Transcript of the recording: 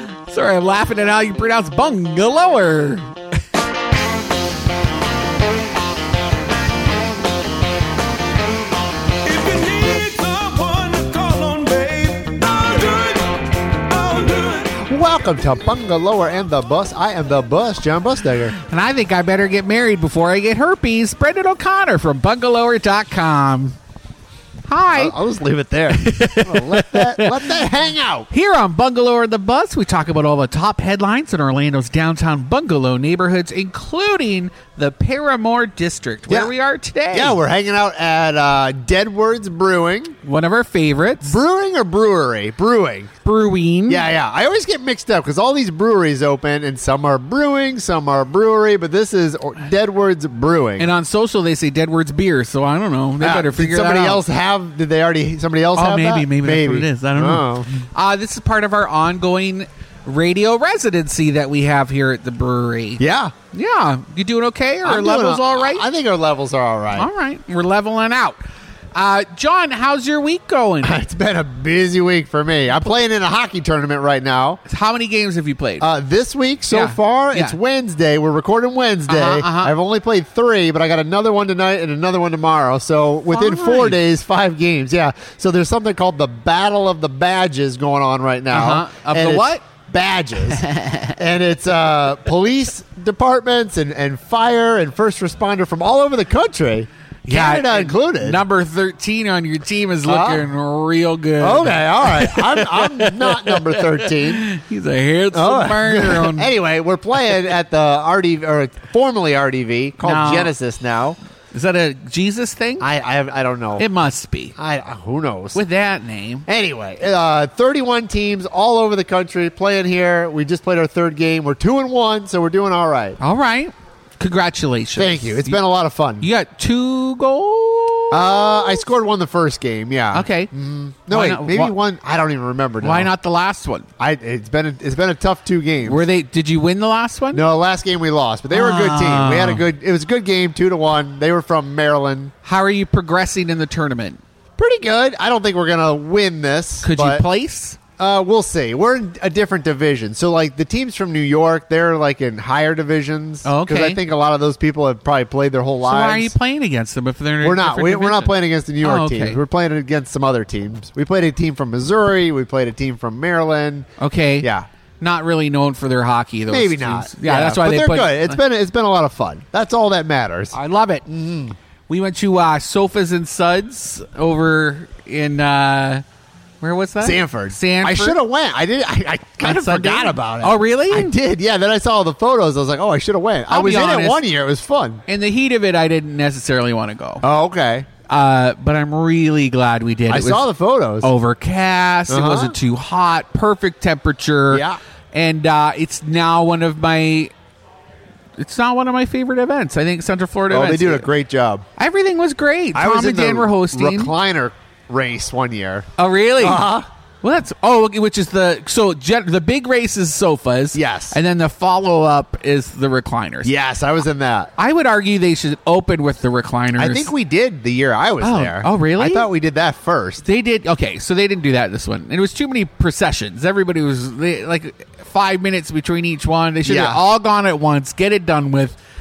Sorry, I'm laughing at how you pronounce bungalower. If you need someone to call on, babe, I'll do it. I'll do it. Welcome to Bungalower and the Bus. I am the bus, John Busdegger. And I think I better get married before I get herpes. Brendan O'Connor from bungalower.com. Hi. I'll, I'll just leave it there. I'm gonna let that let that hang out. Here on Bungalow or the Bus, we talk about all the top headlines in Orlando's downtown bungalow neighborhoods, including the Paramore District, where Yeah. we are today. Yeah, we're hanging out at uh, Dead Words Brewing. one of our favorites, Brewing or brewery? Brewing. brewing. Yeah, yeah. I always get mixed up because all these breweries open, and some are brewing, some are brewery, but this is or- Dead Words Brewing. And on social, they say dead words beer, so I don't know. They Uh, better did figure somebody that out. else have? Did they already? Somebody else? Oh, have maybe, that? maybe, that's what it is. I don't know. Oh. Uh, this is part of our ongoing radio residency that we have here at the brewery. Yeah, Yeah, you doing okay? Our I'm doing levels all right? I think our levels are all right. all right, we're leveling out. Uh, John, how's your week going? It's been a busy week for me. I'm playing in a hockey tournament right now. How many games have you played? Uh, this week so Yeah, far, yeah. it's Wednesday. We're recording Wednesday. Uh-huh, uh-huh. I've only played three, but I got another one tonight and another one tomorrow. So within four Five. days, five games. Yeah. So there's something called the Battle of the Badges going on right now. Uh-huh. Of And the it's what? Badges. and it's uh, police departments and, and fire and first responder from all over the country, Canada and included. Number 13 on your team is looking real good. Oh, okay. All right. I'm, I'm not number 13. He's a handsome Oh. burner. On, anyway, we're playing at the RDV, or formerly RDV, called No. Genesis now. Is that a Jesus thing? I I, I don't know. it must be. I who knows. With that name. anyway, uh, 31 teams all over the country playing here. We just played our third game. We're two and one, so we're doing all right. All right. Congratulations. Thank you. It's been a lot of fun. You got two goals. Uh, mm, I scored one the first game. Yeah. okay. No, Why wait, not- maybe why- one. I don't even remember. Now. Why not the last one? I, it's been a, it's been a tough two games. Were they? Did you win the last one? no, last game we lost, but they were a good team. We had a Ah. good. It was a good game, two to one. They were from Maryland. How are you progressing in the tournament? pretty good. I don't think we're gonna win this. Could but, you place? Uh, we'll see. We're in a different division, so like the teams from New York, they're like in higher divisions. Oh, okay. I think a lot of those people have probably played their whole So lives. why are you playing against them if they're? in a we're not. different We, we're not division? playing against the New York Oh, okay. teams. We're playing against some other teams. We played a team from Missouri. We played a team from Maryland. Okay. Yeah. Not really known for their hockey. Those Maybe teams. not. Yeah, that's why but they are put. good. It's been it's been a lot of fun. That's all that matters. I love it. Mm-hmm. We went to uh, Sofas and Suds over in uh, where was that? Sanford. Sanford. I should have went. I did. I, I kind On of Sunday? forgot about it. Oh, really? I did. Yeah. Then I saw all the photos. I was like, oh, I should have went. i I'll was be in it honest. one year. It was fun. In the heat of it, I didn't necessarily want to go. Oh, okay. Uh, but I'm really glad we did. I It was Oh, saw the photos. overcast. Uh-huh. It wasn't too hot. Perfect temperature. Yeah. And uh, it's now one of my. It's not one of my favorite events. I think Central Florida. oh, they events did a great job. Everything was great. I Tom was in and Dan the were hosting. recliner race one year. oh, really? Uh-huh. Well, that's oh, okay, which is the so gen- the big race is sofas. Yes. and then the follow up is the recliners. Yes, I was in that. I would argue they should open with the recliners. I think we did the year I was Oh, there. oh, really? I thought we did that first. They did okay, so they didn't do that this one. And it was too many processions. Everybody was they, like five minutes between each one. They should Yeah. have all gone at once, get it done with,